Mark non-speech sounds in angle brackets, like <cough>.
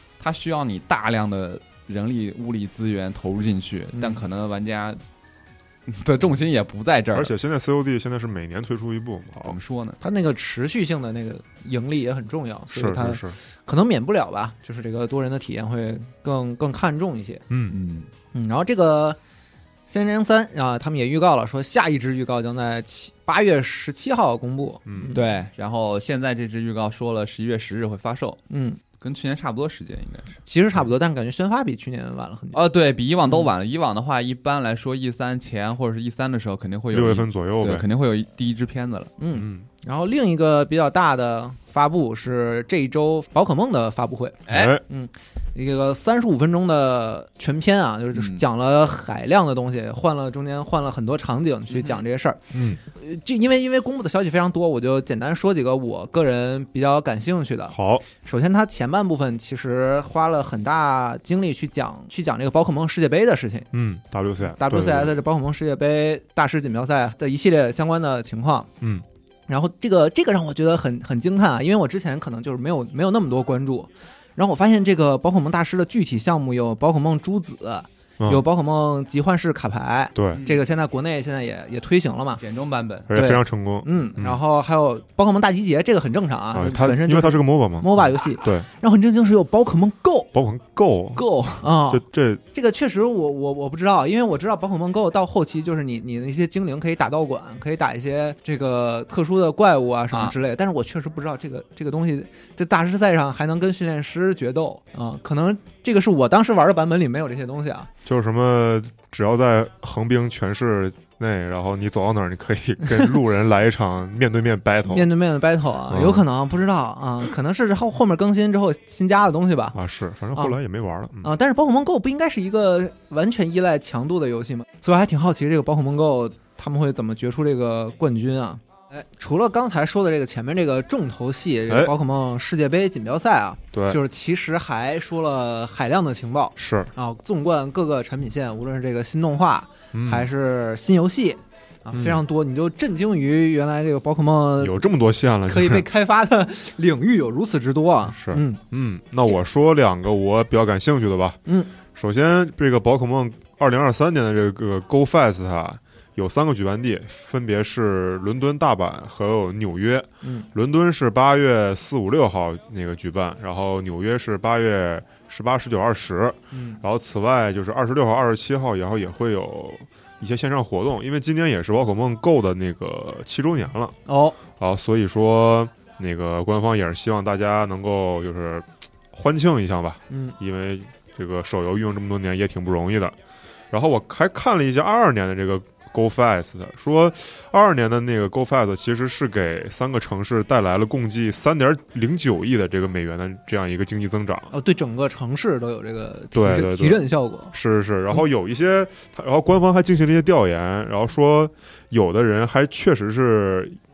它需要你大量的人力物力资源投入进去，但嗯可能玩家 <laughs> 的重心也不在这儿了。而且现在 COD 现在是每年推出一部嘛，怎么说呢？它那个持续性的那个盈利也很重要，所是以它是是，可能免不了吧，就是这个多人的体验会更更看重一些。嗯，嗯，嗯，然后这个《仙人三》啊，他们也预告了，说下一支预告将在七八月十七号公布。嗯，对。然后现在这支预告说了十一月十日会发售，嗯，跟去年差不多时间应该是。其实差不多，但感觉宣发比去年晚了很多。哦，对比以往都晚了。以往的话，一般来说，E 三前或者是 E 三的时候，肯定会有六月一份左右对，呗，肯定会有一第一支片子了。嗯，嗯，然后另一个比较大的发布是这一周宝可梦的发布会，哎，哎，一个三十五分钟的全篇啊，就是嗯讲了海量的东西，换了中间换了很多场景去讲这些事儿。嗯，呃这因为因为公布的消息非常多，我就简单说几个我个人比较感兴趣的。好，首先，它前半部分其实花了很大精力去讲去讲这个宝可梦世界杯的事情嗯，WCS ，WCS 这宝可梦世界杯大师锦标赛的一系列相关的情况。嗯，然后这个这个让我觉得很很惊叹啊，因为我之前可能就是没有没有那么多关注，然后我发现这个宝可梦大师的具体项目有宝可梦珠子，嗯有宝可梦集幻式卡牌，对，这个现在国内现在也也推行了嘛，简中版本，而且嗯对非常成功嗯，嗯然后还有宝可梦大集结，这个很正常啊，它本身因就为是它是个 MOBA 嘛 MOBA 游戏，对，然后很震惊是有宝可梦 Go 包括 Go，够啊、这这这个确实我我我不知道，因为我知道宝可梦 Go 到后期就是你你那些精灵可以打道馆，可以打一些这个特殊的怪物啊什么啊之类的，但是我确实不知道这个这个东西在大师赛上还能跟训练师决斗啊、可能这个是我当时玩的版本里没有这些东西啊，就是什么，只要在横滨全市内，然后你走到哪儿，你可 <laughs> 以跟路人来一场面对面 battle 面对面的 battle 啊，嗯有可能不知道啊，可能是后后面更新之后新加的东西吧。啊，是，反正后来也没玩了，嗯啊、但是宝可梦 Go 不应该是一个完全依赖强度的游戏吗？所以我还挺好奇这个宝可梦 Go 他们会怎么决出这个冠军啊？哎，除了刚才说的这个前面这个重头戏，这哎个宝可梦世界杯锦标赛啊，对，就是其实还说了海量的情报是，啊，纵观各个产品线，无论是这个新动画嗯还是新游戏啊，嗯非常多，你就震惊于原来这个宝可梦有这么多线了，可以就被是开发的 <laughs> 领域有如此之多啊！是嗯嗯，那我说两个我比较感兴趣的吧。嗯，首先这个宝可梦二零二三年的这个 Go Fest 啊，有三个举办地，分别是伦敦、大阪和纽约。嗯，伦敦是八月四五六号那个举办，然后纽约是八月十八、十九、二十。嗯然后此外就是二十六号、二十七号，然后也会有一些线上活动，因为今年也是宝可梦 Go 的那个七周年了。哦，好，所以说那个官方也是希望大家能够就是嘖欢庆一下吧，嗯因为这个手游运用这么多年也挺不容易的。然后我还看了一下二二年的这个 Go Fest，说二二年的那个 Go Fest 其实是给三个城市带来了共计三点零九亿的这个美元的这样一个经济增长。哦，对整个城市都有这个提对振对对提振效果。是是是，然后有一些，他然后官方还进行了一些调研，然后说有的人还确实是